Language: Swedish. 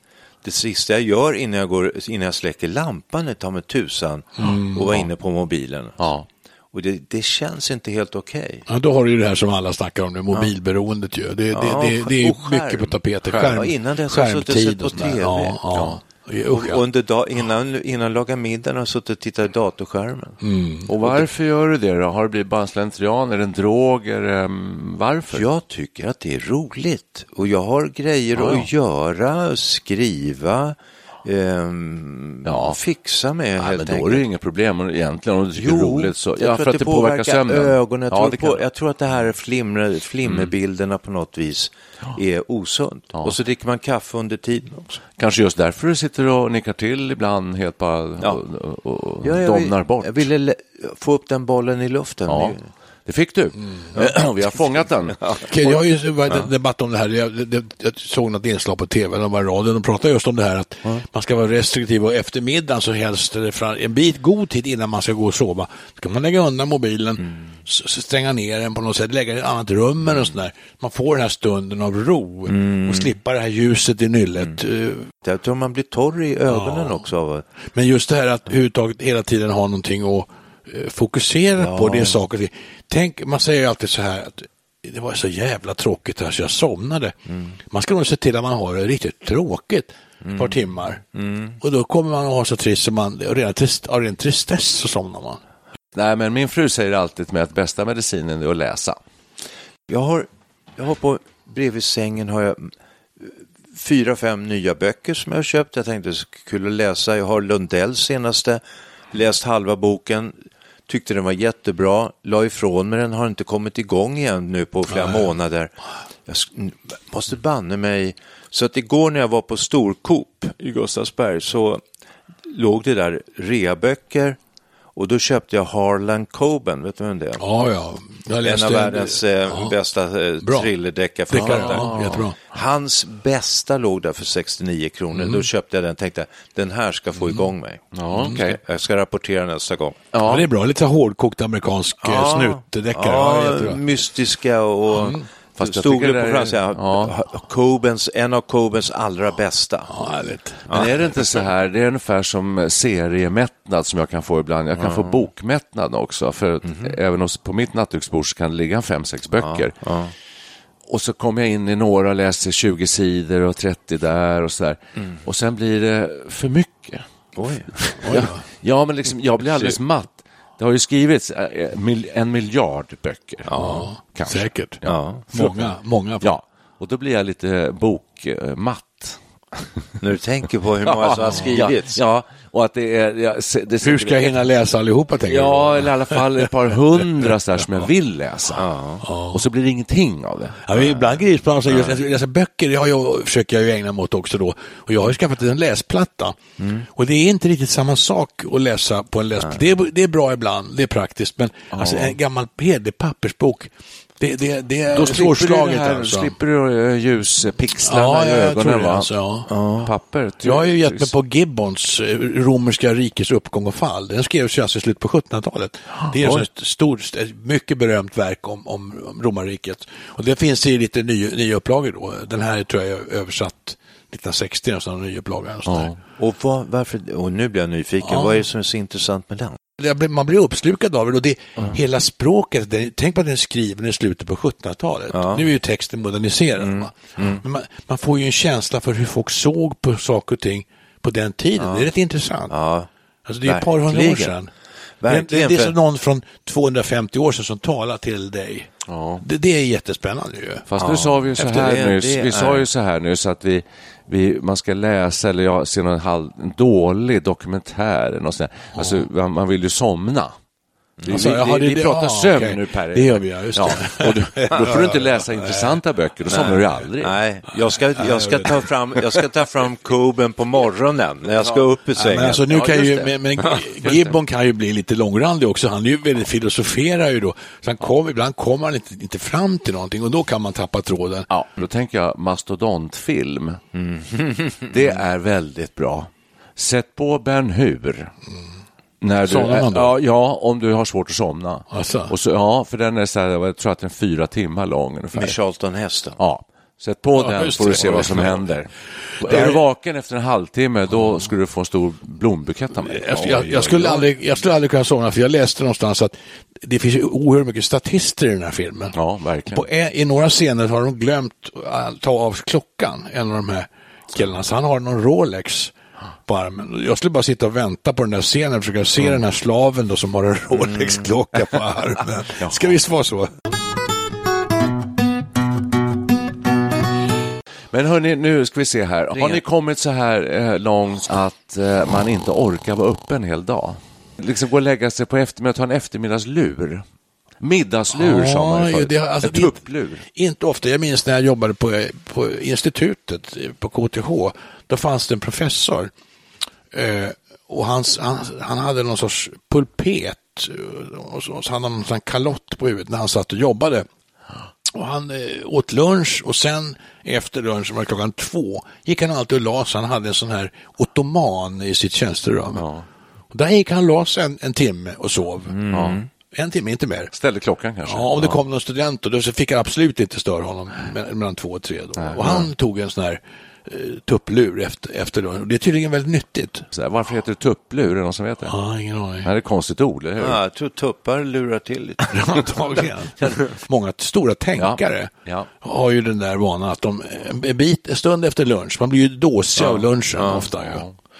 Det sista jag gör innan jag, går, innan jag släcker lampan är ta med tusan och vara inne på mobilen. Ja. Och det, det känns inte helt okej. Ja, då har du ju det här som alla snackar om, det mobilberoendet ju. Det, Ja, det, det, det är mycket på tapeten. Skärm. Ja, innan dess har jag suttit på. TV. Ja, ja. Och under dag, innan, innan jag lagar middagen har jag suttit och tittat i datorskärmen. Mm. Och varför gör du det då? Har det blivit bara en slentrian? Är det en drog? Är det, mm, varför? Jag tycker att det är roligt och jag har grejer Ja, ja. att göra, skriva, ehm, Ja. fixa med Ja, helt men då enkelt. är det inget problem egentligen om du tycker det är roligt. Så, jag ja, tror för att det påverkar sömnen. ögonen. Jag, ja, tror på, kan. Mm. jag tror att det här flimmer, flimmerbilderna på något vis är osunt. Och så dricker man kaffe under tiden också. Kanske just därför du sitter och nickar till ibland helt bara och, och, och domnar vill- bort. jag ville få upp den bollen i luften. Ja. Det fick du. Och vi har fångat den. Okej, jag har ju varit en debatt om det här. Jag, det, jag såg något inslag på tv eller var radion och pratade just om det här att man ska vara restriktiv och eftermiddagen så helst en bit god tid innan man ska gå och sova ska man lägga undan mobilen, s- stänga ner den på något sätt, lägga den i ett annat rum eller sånt där. Man får den här stunden av ro och slippa det här ljuset i nyllet. Eh, Jag tror man blir torr i ögonen också av Men just det här att överhuvudtaget hela tiden ha någonting att eh, fokusera på, det är saker. Tänk, man säger ju alltid så här att det var så jävla tråkigt här så jag somnade. Man ska nog se till att man har det riktigt tråkigt ett par timmar. Och då kommer man att ha så trist som man, redan trist, av ren tristess så somnar man. Nej, men min fru säger alltid till mig att bästa medicinen är att läsa. Jag har, jag har på, bredvid sängen har jag fyra, fem nya böcker som jag har köpt. Jag tänkte det skulle kul att läsa. Jag har Lundells senaste, läst halva boken, tyckte den var jättebra, la ifrån mig den, har inte kommit igång igen nu på flera månader. Jag måste banne mig. Så att igår när jag var på Storkop i Gustavsberg så låg det där reaböcker och då köpte jag Harlan Coben, vet du vem det är? Ja, ja. Jag En läste av världens eh, ja. bästa eh. Deckare, ja, jättebra. Hans bästa låg där för 69 kronor. Mm. Då köpte jag den och tänkte den här ska få igång mig. Ja, okej. Jag ska rapportera nästa gång. Ja. det är bra. Lite hårdkokt amerikansk ja. snutdeckare. Ja, Ja, mystiska och Fast jag stod tycker på är- franska. ja. Ja. Cobens, en av Cobens allra bästa. Ja, härligt. Men är det inte så här, det är ungefär som seriemättnad som jag kan få ibland. Jag kan få bokmättnad också, för att även hos, på mitt nattduksbord så kan det ligga fem, sex böcker. Och så kommer jag in i några och läser 20 sidor och 30 där och så där. Och sen blir det för mycket. Oj. Ja, ja men liksom, jag blir alldeles matt. Det har ju skrivits eh, mil- en miljard böcker. Ja, kanske. Säkert. Ja. Många, många. Ja, och då blir jag lite bokmatt. När du tänker på hur många som har skrivits. Ja, ja, och att det är... Ja, det, Hur ska jag hinna läsa allihopa, tänker Ja, du? eller i alla fall ett par hundra så som jag vill läsa. Och så blir det ingenting av det. Ja, men ibland grips man alltså, just, alltså, läsa böcker det har jag, försöker jag ju ägna mig åt också då. Och jag har ju skaffat en läsplatta. Och det är inte riktigt samma sak att läsa på en läsplatta. Det är, det är bra ibland, det är praktiskt, men alltså, en gammal hederlig pappersbok, det, det, det Då slipper du, här, alltså. slipper du eh, ljuspixlarna Ja, i ja, ögonen. va? alltså, ja. Papper. Jag har ju gett mig på Gibbons eh, romerska rikets uppgång och fall. Den skrevs ju alltså i slutet på 1700-talet. Det är ett stort, ett mycket berömt verk om, om, om romarriket. Och det finns i lite ny, nya upplagor då. Den här tror jag är översatt 1960, nästan en ny upplaga. Och sådär. Och vad, varför, och nu blir jag nyfiken, vad är det som är så intressant med den? Man blir uppslukad av det och det, hela språket, det, tänk på att den är skriven i slutet på 1700-talet. Nu är ju texten moderniserad. va? Men man, man får ju en känsla för hur folk såg på saker och ting på den tiden. Det är rätt intressant. Ja, Alltså det är ett par hundra år sedan. Det, Verkligen, det är som någon från 250 år sedan som talar till dig. Ja. Det, det är jättespännande ju. Fast nu sa vi ju så Efter här det- nyss, det vi sa ju så här nyss att vi, vi, man ska läsa eller ja, se någon halv, en dålig dokumentär eller något sånt. Alltså, man, man vill ju somna. Vi, Alltså, vi, jaha, vi, det- vi pratar ja, sömn okej. nu Per. Det gör vi, ja, just ja. det. Och du, då får du inte läsa intressanta böcker, då somnar du aldrig. Nej, jag ska, jag, ska ta fram, jag ska ta fram Coben på morgonen när jag ska upp Ja, sängen. men alltså nu Ja, kan ju, men, men Gibbon kan ju bli lite långrandig också. Han är ju väldigt filosoferar ju då. Så han kom, ibland kommer han inte, inte fram till någonting och då kan man tappa tråden. Ja, då tänker jag mastodontfilm. Det är väldigt bra. Sätt på Ben Hur. När du, Somnar man då? ja, ja, om du har svårt att somna. Asså? Och så, ja, för den är så här, jag tror att den är fyra timmar lång ungefär. Med Charlton Heston. Ja, sätt på Ja, den får du det. se vad som händer. Är du vaken efter en halvtimme, då skulle du få en stor blombukett av mig. Jag, jag, jag, skulle aldrig, jag skulle aldrig kunna somna för jag läste någonstans att det finns oerhört mycket statister i den här filmen. Ja, verkligen. På, I några scener har de glömt att ta av klockan, en av de här killarna. Så han har någon Rolex på armen. Jag skulle bara sitta och vänta på den där scenen och försöka se den här slaven då som har en Rolex-klocka på armen. Ska visst vara så. Men hörni, nu ska vi se här. Har ni kommit så här eh, långt att eh, man inte orkar vara uppe en hel dag? Liksom gå och lägga sig på eftermiddagen, ta en eftermiddagslur. Middagslur sa man ju förut. det- alltså, en tupplur. Inte ofta. Jag minns när jag jobbade på, på institutet på KTH. Då fanns det en professor. Eh, och hans, han, han hade någon sorts pulpet eh, och så, så hade han en sån kalott på huvudet när han satt och jobbade. Och han eh, åt lunch och sen efter lunch, var det klockan två, gick han alltid och la sig. Han hade en sån här ottoman i sitt tjänsterum. Ja. Och där gick han och la sig en, en timme och sov. Ja. En timme, inte mer. Ställde klockan kanske? Ja, om det kom någon student då, så fick han absolut inte störa honom me- mellan två och tre. Då. och han tog en sån här tupplur efter, efter lunch. Det är tydligen väldigt nyttigt. Så här, varför heter det tupplur? Är det någon som vet det? Ja, ingen aning. Det här är ett konstigt ord, eller hur? Ja, jag tror tuppar lurar till lite. Antagligen. Många stora tänkare Ja. har ju den där vanan att de en bit, en stund efter lunch, man blir ju dåsig av lunchen ofta. Ja.